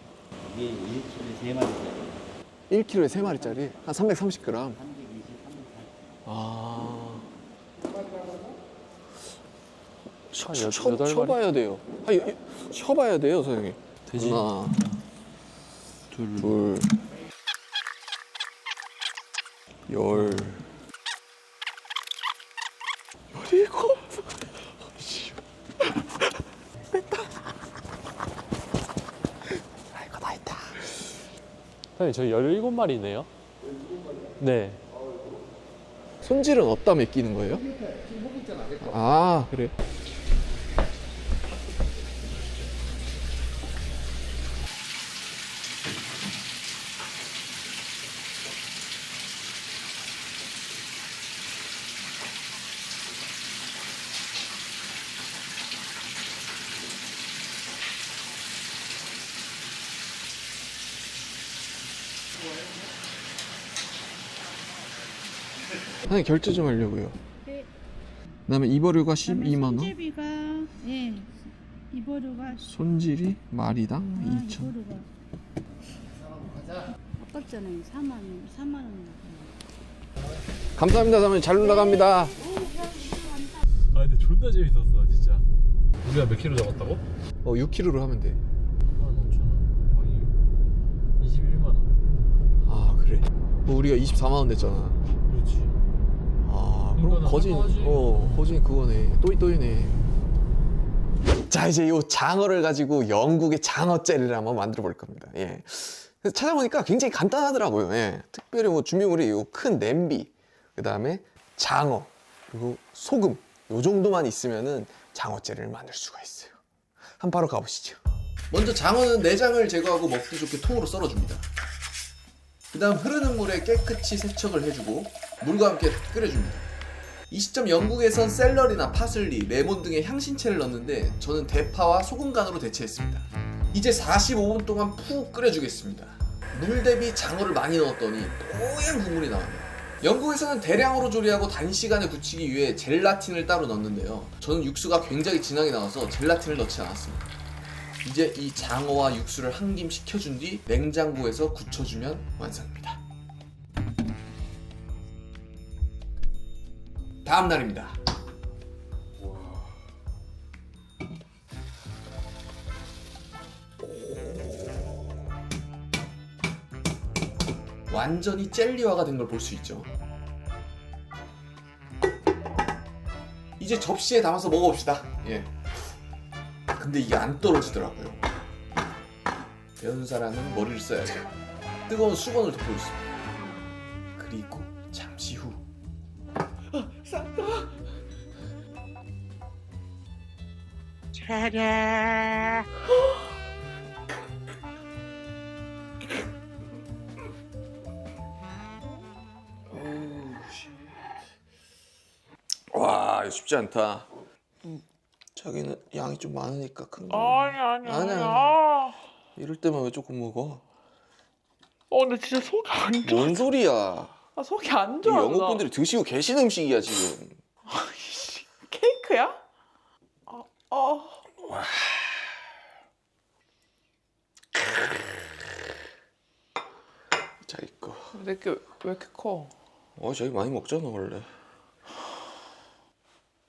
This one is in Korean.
이게 1kg에 3마리짜리. 1kg에 3마리짜리 한 330g. 320, 380. 아. 한 쳐, 여- 쳐, 여덟 마리? 쳐봐야 돼요. 아, 여- 여- 쳐봐야 돼요, 사장님. 돼지? 하나, 둘. 둘, 열, 열일곱. 아이고 다 했다. 사장님 저희 17마리네요. 네. 손질은 어디다 맡기는 거예요? 아 그래. 하나 결제 좀 하려고요. 네. 그다음에 입어료가 12만 원, 손질비가 예 이버류가 손질이 마리당 아, 2천. 이버류가 아깝잖아요 4만 4만 원 감사합니다, 사모님. 잘 나갑니다. 아 근데 존나 재밌었어 진짜. 우리가 몇 킬로 잡았다고? 어, 6kg로 하면 돼. 5천 원. 방이 21만 원. 아 그래. 뭐 우리가 24만 원 냈잖아. 그럼 거진. 어 거진 그거네. 또이 또이네. 자 이제 요 장어를 가지고 영국의 장어 젤리를 한번 만들어 볼 겁니다. 예. 찾아보니까 굉장히 간단하더라고요. 예. 특별히 뭐 준비물이 요큰 냄비, 그 다음에 장어, 그리고 소금 요 정도만 있으면은 장어 젤리를 만들 수가 있어요. 한번 바로 가보시죠. 먼저 장어는 내장을 제거하고 먹기 좋게 통으로 썰어줍니다. 그 다음 흐르는 물에 깨끗이 세척을 해주고 물과 함께 끓여줍니다. 이 시점 영국에선 샐러리나 파슬리, 레몬 등의 향신채를 넣는데 저는 대파와 소금 간으로 대체했습니다. 이제 45분 동안 푹 끓여주겠습니다. 물 대비 장어를 많이 넣었더니 뽀얀 국물이 나왔네요. 영국에서는 대량으로 조리하고 단시간에 굳히기 위해 젤라틴을 따로 넣는데요. 저는 육수가 굉장히 진하게 나와서 젤라틴을 넣지 않았습니다. 이제 이 장어와 육수를 한 김 식혀준 뒤 냉장고에서 굳혀주면 완성입니다. 다음 날입니다. 완전히 젤리화가 된 걸 볼 수 있죠. 이제 접시에 담아서 먹어봅시다. 예. 근데 이게 안 떨어지더라고요. 배운 사람은 머리를 써야죠. 뜨거운 수건을 덮고 있습니다. 와 이거 쉽지 않다. 자기는 양이 좀 많으니까 큰 거. 아니 아니 아니, 아니. 아니. 아. 이럴 때만 왜 조금 먹어? 어 근데 진짜 속이 안 좋아. 뭔 소리야? 아, 속이 안 이 좋아. 영국 나. 분들이 드시고 계신 음식이야 지금. 케이크야? 아, 아. 자기 거. 내게 왜 이렇게 커? 어 자기 많이 먹잖아 원래.